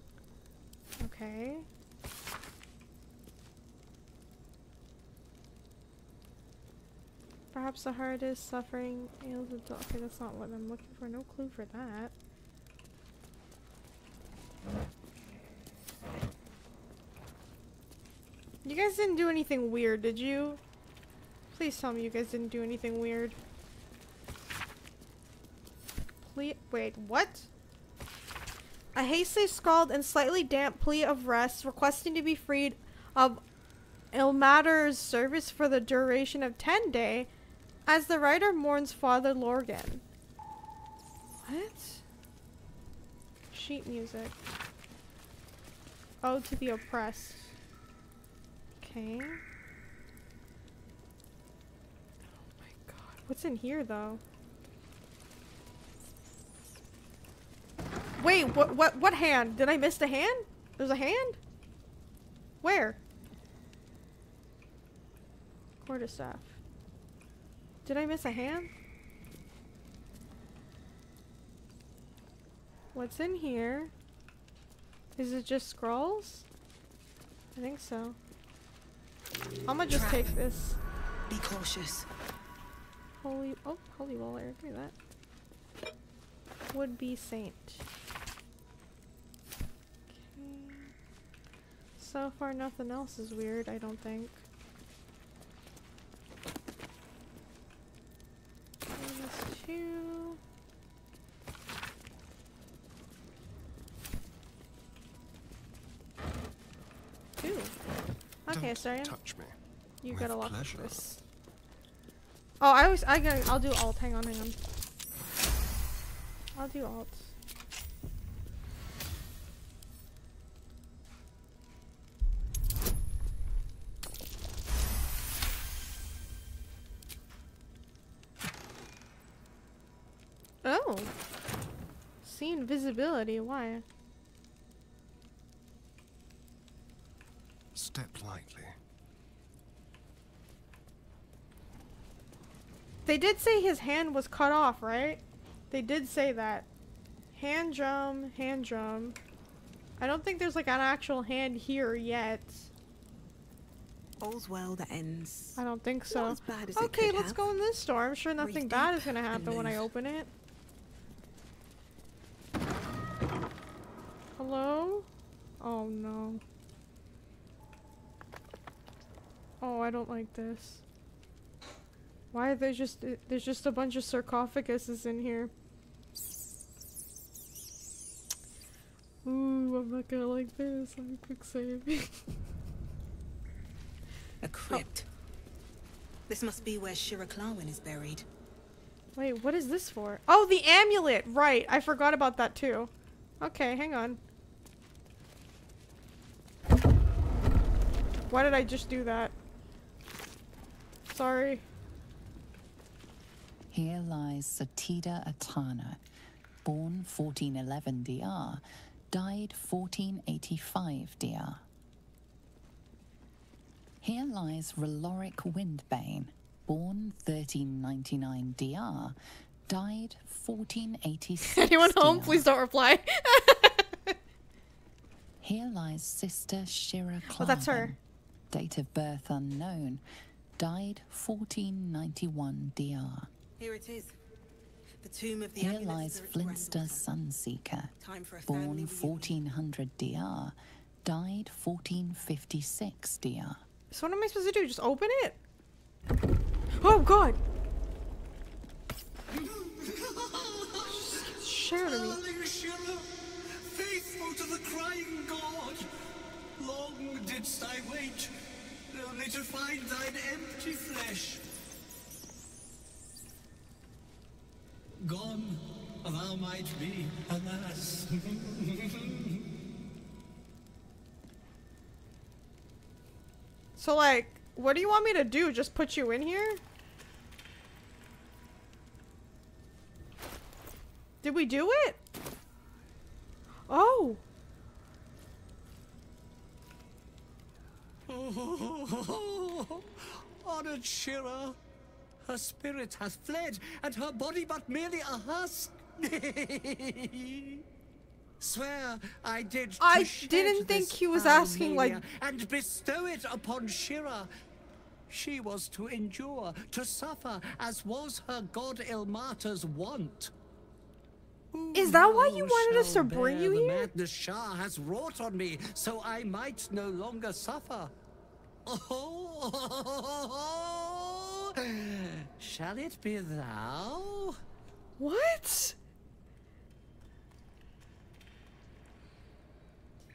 Okay. Perhaps the is suffering ails dog. Okay, that's not what I'm looking for. No clue for that. You guys didn't do anything weird, did you? Please tell me you guys didn't do anything weird. Plea- wait, what? A hastily scrawled and slightly damp plea of rest, requesting to be freed of Ilmater's service for the duration of 10 day, as the writer mourns Father Lorgan. What? Sheet music. Ode to the oppressed. Okay. Oh my god. What's in here though? Wait, what what what hand? Did I miss the hand? There's a hand? Where? Quarterstaff. Did I miss a hand? What's in here? Is it just scrolls? I think so. I'm gonna just Trap. take this. Be cautious. Holy, oh, holy roller, give me that. Would be saint. Okay. So far, nothing else is weird, I don't think. Minus two. Two. Okay, Don't sorry. touch me. You With gotta lock pleasure. this. Oh, I always I can I'll do alt. Hang on, hang on. I'll do alt. Invisibility, why? Step lightly. They did say his hand was cut off, right? They did say that. Hand drum, hand drum. I don't think there's like an actual hand here yet. All's well that ends. I don't think so. Not as bad as it okay, could let's have. go in this store. I'm sure nothing Breathe bad is gonna happen when I open it. Hello? Oh no. Oh, I don't like this. Why are there just there's just a bunch of sarcophaguses in here? Ooh, I'm not gonna like this. I'm quick saving. A crypt. This must be where Shira Clarwin is buried. Wait, what is this for? Oh, the amulet! Right, I forgot about that too. Okay, hang on. Why did I just do that? Sorry. Here lies Satida Atana, born 1411 DR, died 1485 DR. Here lies Reloric Windbane, born 1399 DR, died 1486 Anyone home? Please don't reply. Here lies Sister Shira Clarvin. Oh, that's her. Date of birth unknown. Died 1491 DR. Here it is. The tomb of the Here lies spirit Flinster Sunseeker. Time for a Born 1400 DR. Died 1456 DR. So what am I supposed to do? Just open it? Oh god! Share me. Faithful to the crying god, long didst I wait, only to find thine empty flesh. Gone, thou might be, alas. So like, what do you want me to do? Just put you in here? Did we do it? Oh! Honored Shira, her spirit hath fled, and her body but merely a husk. Swear I did. I didn't think he was asking, like- and bestow it upon Shira. She was to endure, to suffer, as was her god Ilmater's wont. Is that why you oh, wanted us to bring you the here? madness Shah has wrought on me, so I might no longer suffer. Oh, shall it be thou? What?